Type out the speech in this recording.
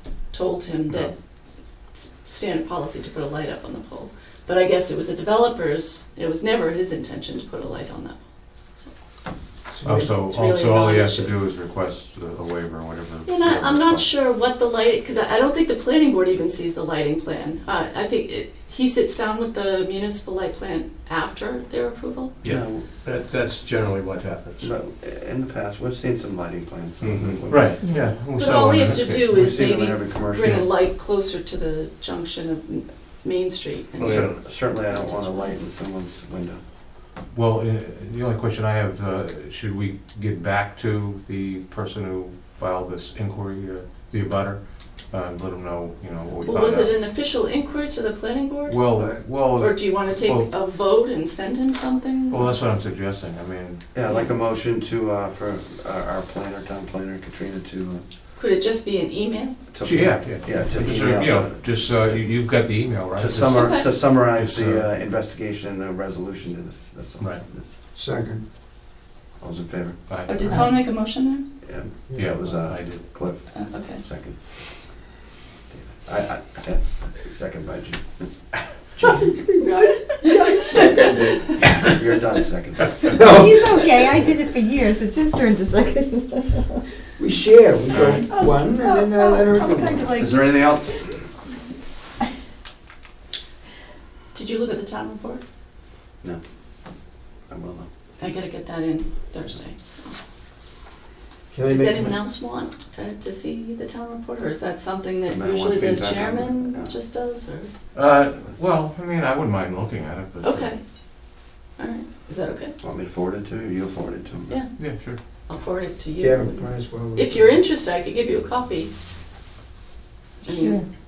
told him that Oh. it's standard policy to put a light up on the pole. But I guess it was the developers, it was never his intention to put a light on that. Also, Oh, It's really also, all he has to not- do is request a a waiver or whatever. And I, I'm whatever. not sure what the light, because I I don't think the planning board even sees the lighting plan. Uh, I think it- he sits down with the municipal light plan after their approval. Yeah. no, That, that's generally what happens. no, in the past, we've seen some lighting plans. Mhm. Mm-hmm. Right, yeah. we'll But sell all he one has to in that do case. We've is seen them in maybe every commercial. bring a light closer to the junction of M- Main Street. and Oh, yeah. Cer- Certainly, I don't want a light in someone's window. Well, uh, the only question I have, uh, should we get back to the person who filed this inquiry, uh, the abutter? uh, Let them know, you know, what we Well, was found it out. an official inquiry to the planning board? Well, Or- Or well, do you want to take well- a vote and send him something? well, that's what I'm suggesting, I mean, Yeah, I'd like a motion to, uh, for our our planner, town planner, Katrina, to. uh, Could it just be an email? to- yeah, yeah. Yeah, to Just, sort of, you know, email, just, uh, you- you've got the email, to- right? to Just- summar, to summarize the uh, It's, investigation and the resolution to this, that's all. Right. Second. All those in favor? Or I- did someone make a motion Yeah, Yeah, that was, uh, I did. Cliff, there? Uh, Okay. second. I, I, yeah, second by Jim. You're done second. He's okay. I did it for years. It's his turn to second. We share, we go one, and then I let her I'm kind go. of like, Is there anything else? Did you look at the town report? I will, I gotta get that in Thursday. so. Can I Does make anyone my- else want uh, to see the town report, or is that something that No, I want usually the feedback on it, yeah. chairman just does, or? Uh, Well, I mean, I wouldn't mind looking at it, but. uh, Okay. All right, is that okay? want me to forward it to you, or you'll forward it to him? Yeah, Yeah, sure. I'll forward it to Yeah, you. might as well. If you're interested, I could give you a copy. I mean, sure.